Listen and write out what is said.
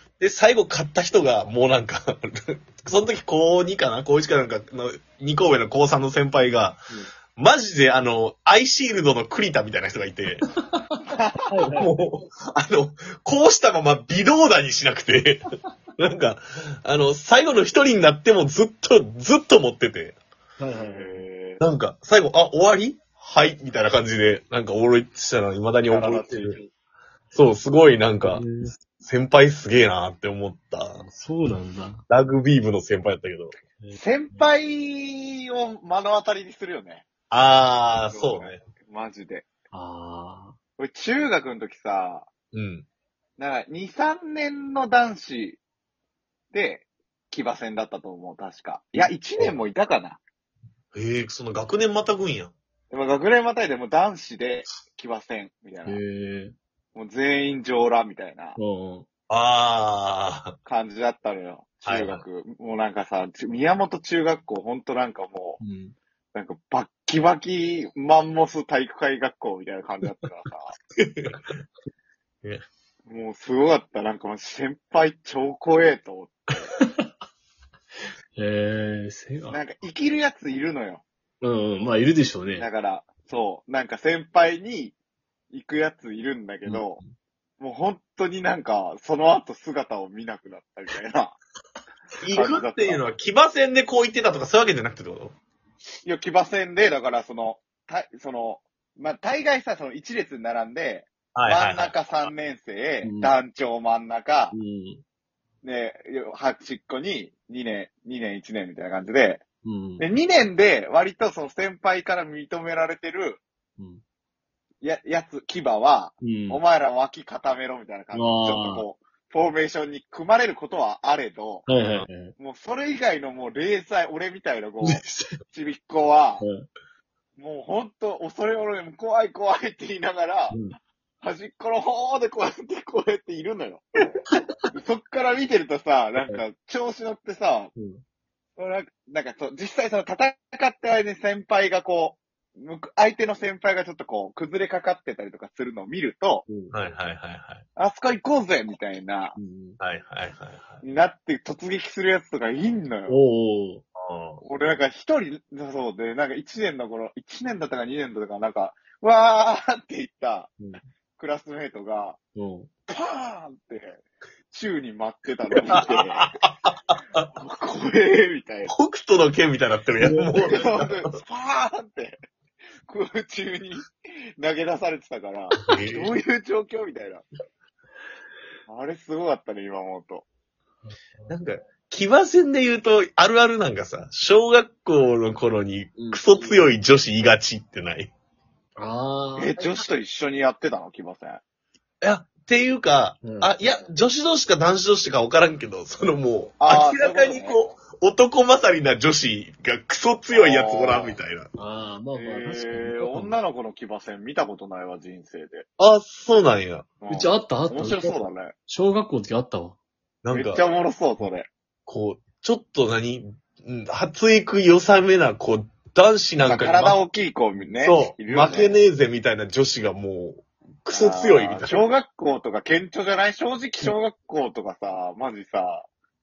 で、最後買った人が、もうなんか、 その時高2かな高1かなんかの、2個上の高3の先輩が、マジであの、アイシールドの栗田みたいな人がい て、はいはい。もう、あの、こうしたまま微動だにしなくて、 なんか、あの、最後の一人になってもずっと、ずっと持ってて、はいはいはい。へなんか、最後、あ、終わりはい、みたいな感じで、なんか、おろいしたの未だにー覚えてる。そう、すごいなんか、えー先輩すげえなって思った。そうなんだ。ラグビー部の先輩やったけど。先輩を目の当たりにするよね。あー、そうね。マジで。ああ。俺、中学の時さ、うん。なんか、2、3年の男子で、騎馬戦だったと思う、確か。いや、1年もいたかな。へえ、その学年またぐんや。でも、学年またいでもう男子で騎馬戦、みたいへな。え。もう全員上羅みたいなうんうん。あ感じだったのよ。はい中学。もうなんかさ、ち宮本中学校、ほんとなんかもうん。う、なんかバッキキバキマンモス体育会学校みたいな感じだったからさ。もうすごかった。なんかもう先輩超怖えと思っえー、せて。あなんか生きるやついるのよ。うん、うん、まあ、いるでしょうだね。から、そう、なんか先輩に行くやついるんだけど、もう本当になんか、その後姿を見なくなったみたいな。 行くっていうのは、騎馬戦でこう言ってたとかそういうわけじゃなくてってこといや、騎馬戦で、だからその、た、その、まあ、大概さ、その一列に並んで、は真ん中3年生うん、団長真ん中う、ん。ね、端っこに2年、2年1年みたいな感じで、うん。で、2年で割とその先輩から認められてるうん。や、やつ、牙は、うんお前ら脇固めろみたいな感じで、あちーょっとこう、フォーメーションに組まれることはあれど、はいはいはい。もうそれ以外のもう零細、俺みたいなこう、ちびっこはう、んもうほんと恐れおのでも怖い怖いって言いながら、うん端っこの方でこうやってこうやっている のよ。そっから見てるとさ、なんか調子乗ってさ、うんなんかなんかそう実際その戦ってる間に先輩がこう、向く相手の先輩がちょっとこう、崩れかかってたりとかするのを見ると、うんはいはいはいはい。あそこ行こうぜみたいな、うんはいはいはいはい。になって突撃するやつとかいんのよ。おーあ俺なんか一人だそうで、なんか一年の頃、一年だったか二年だったかなんか、わーって言ったうんクラスメイトが、うん。パーンって、宙に舞ってた の見て、怖えみたいな。北斗の剣みたいになってるやん。うんもうパーンって、空中に投げ出されてたから、どういう状況みたいな。あれすごかったね、今思うと。 なんか、騎馬戦で言うと、あるあるなんかさ、小学校の頃にクソ強い女子いがちってない、あーえ、女子と一緒にやってたの来ません。いや、っていうか、うんあ、いや、女子同士か男子同士か分からんけど、そのもう、あー明らかにこう、男勝りな女子がクソ強いやつおらんみたいな。あー、まあまあ、確かに。えー、女の子の騎馬戦見たことないわ、人生で。あ、そうなんや。うんうちあったあった。面白そうだね。小学校の時あったわ。なめんっちか、ゃおもろそう、それ。こう、ちょっと何、うん発育良さめな、こう、男子なんかに体大きい子ね。そう、いるよ負けねえぜみたいな女子がもう、クソ強いみあーたいな。小学校とか顕著じゃない正直小学校とかさ、マジさ、